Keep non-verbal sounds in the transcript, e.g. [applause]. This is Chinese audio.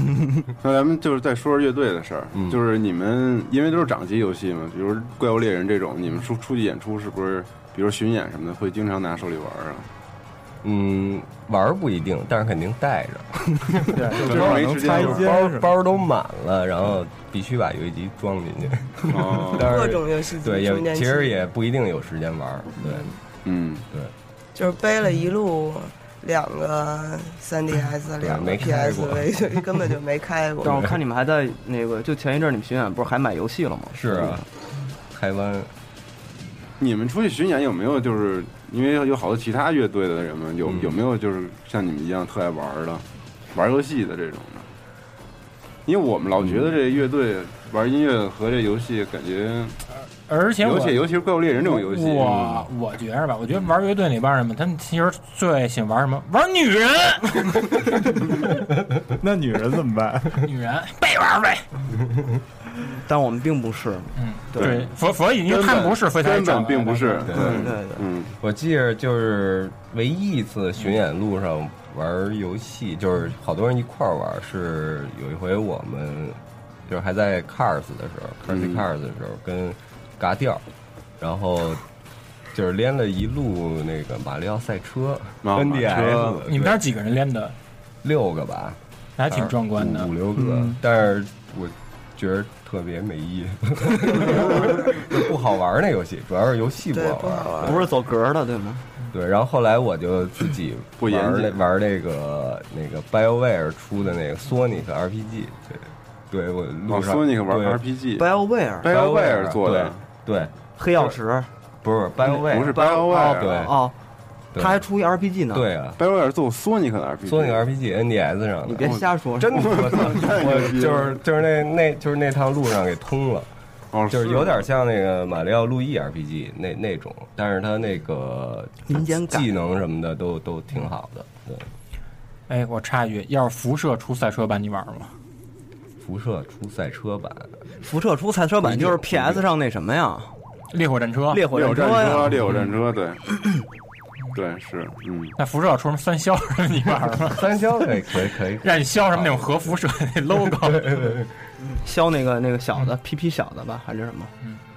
那咱们就是再说说乐队的事儿，嗯就是你们因为都是掌机游戏嘛，比如《怪物猎人》这种，你们出出去演出是不是，比如巡演什么的，会经常拿手里玩儿啊？嗯，玩儿不一定，但是肯定带着，可能没时拆间玩接儿。包是包都满了，然后必须把游戏机装进去。哦， [laughs] 但各是种游戏机对，充也电器，其实也不一定有时间玩儿。对，嗯，就是背了一路两个 3DS，两个嗯没开过 PSV，根 [laughs] 本就没开过但。我看你们还在那个，就前一阵你们巡演不是还买游戏了吗？是 [laughs] 啊，台湾你们出去巡演有没有就是因为有好多其他乐队的人嘛，有嗯有没有就是像你们一样特爱玩儿的，玩儿游戏的这种的？因为我们老觉得这乐队玩音乐和这游戏感觉，而且尤我其尤其是《怪物猎人》这种游戏，嗯我我觉着吧，我觉得玩乐队那帮人嘛，他们其实最喜欢玩什么？玩女人， [laughs] 那女人怎么办？ [laughs] 女人被玩呗。但我们并不是。嗯，对对，所所以因为根他本们不是，所以才根找本来并不的是，对对对对，嗯，我记着就是唯一一次巡演路上玩游戏，就是好多人一块儿玩儿，是有一回我们就是还在 Cars 的时候，Cars 嗯 Cars 的时候跟嘎调，然后就是连了一路那个马里奥赛车啊马 NDS，车你们那儿几个人练的？六个吧，还挺壮观的五五。六个，嗯但是我觉得特别没意思，不好玩儿那游戏，主要是游戏不对好不玩儿，好玩不是走格的对吗？对，然后后来我就自己不玩严儿那谨玩儿那个那个 BioWare 出的那个 Sonic RPG，对，对我老路上说那个哦玩对 RPG， BioWare 尔 BioWare 做的，对，对黑曜石不是 BioWare，不是 BioWare，啊对哦，对他还出一 RPG 呢。，对啊， BioWare 做索尼克的 RPG， Sonic RPG NDS 上 [laughs] 你的别。瞎说，真的，我操！牛逼我了就是就是那那就是那趟路上给通了，哦，就是有点像那个马里奥路易 RPG 那那种，但是它那个民间感技能什么的都都挺好的。对，哎，我插一句，要是辐射出赛车版，你玩吗？辐射出赛车版，辐射出赛车版就是 PS 上那什么呀，烈火战车，啊烈火烈火车战呀车，。烈火战 [laughs] [laughs] 车，对，对是，嗯，那辐射要出什么三消什么，你玩吗？ [laughs] 三消可以可以可以，让你消什么那种核辐射 [laughs] 那 logo？削那个那个小的 PP 小的吧，还是什么？